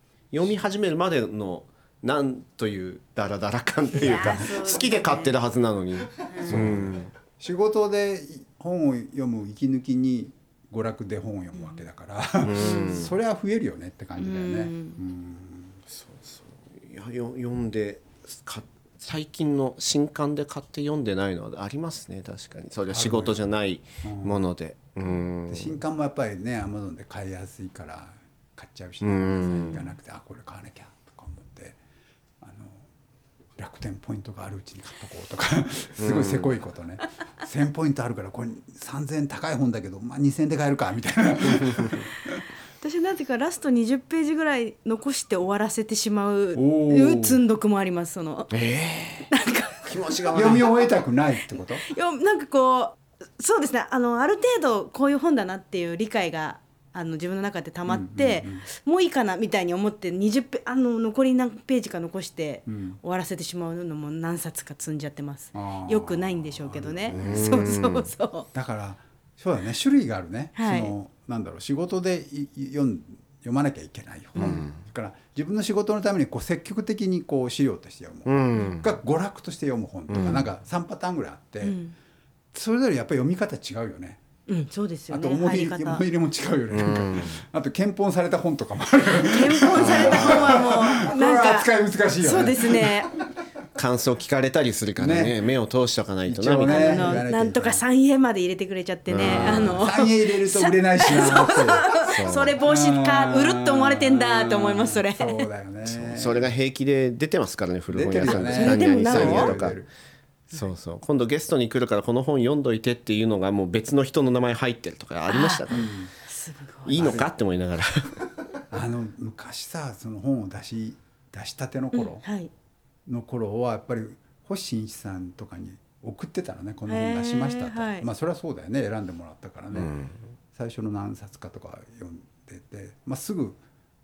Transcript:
読み始めるまでのなんというダラダラ感っていうかいやそう好きで買ってるはずなのに、うん仕事で本を読む息抜きに娯楽で本を読むわけだから、 それは増えるよねって感じだよね。いやよ読んでか最近の新刊で買って読んでないのはありますね確かにそれは仕事じゃないもので、うんで新刊もやっぱりねアマゾンで買いやすいから買っちゃうし、ん行かなくてあこれ買わなきゃとか思ってあの楽天ポイントがあるうちに買っとこうとかすごいせこいことね、1,000ポイントあるからこれ3,000円高い本だけど、まあ、2,000円で買えるかみたいな私なぜかラスト20ページぐらい残して終わらせてしまうおー積んどくもありますその 気持ちが悪い読み終えたくないってこといやなんかこうそうですねあのある程度こういう本だなっていう理解があの自分の中で溜まって、もういいかなみたいに思って20ペあの残り何ページか残してん終わらせてしまうのも何冊か積んじゃってます、あーよくないんでしょうけどねそうそうそだからそうだね種類があるね、はいそのなんだろう仕事でいい読ん読まなきゃいけない本、だから自分の仕事のためにこう積極的にこう資料として読むう本、ん、が娯楽として読む本とか、なんか3パターンぐらいあって、う、うんそれぞれやっぱり読み方違うよねうん、そうですよあねと思い入り入れ方思い入検れも違うよね、なんかあと検本された本とかもあ る討された本はもうこれなんはか扱い難しいよねそうです ね感想聞かれたりするからねね目を通しておかないと一な応みねたいな、あの言わなきゃいけないなんとか3円まで入れてくれちゃってねあの3円入れると売れないしなって それ防止か売るって思われてんだと思いますそれそうだよねそれが平気で出てますからね古出本て屋るさよんで何ね々さん出やてとるか。そうそう今度ゲストに来るからこの本読んどいてっていうのがもう別の人の名前入ってるとかありましたからいいのかって思いながらあの昔さその本を出し出したての頃、はいの頃はやっぱり星新一さんとかに送ってたのねこの本出しましたへと、ーはいまあそれはそうだよね選んでもらったからね、最初の何冊かとか読んでて、まあ、すぐ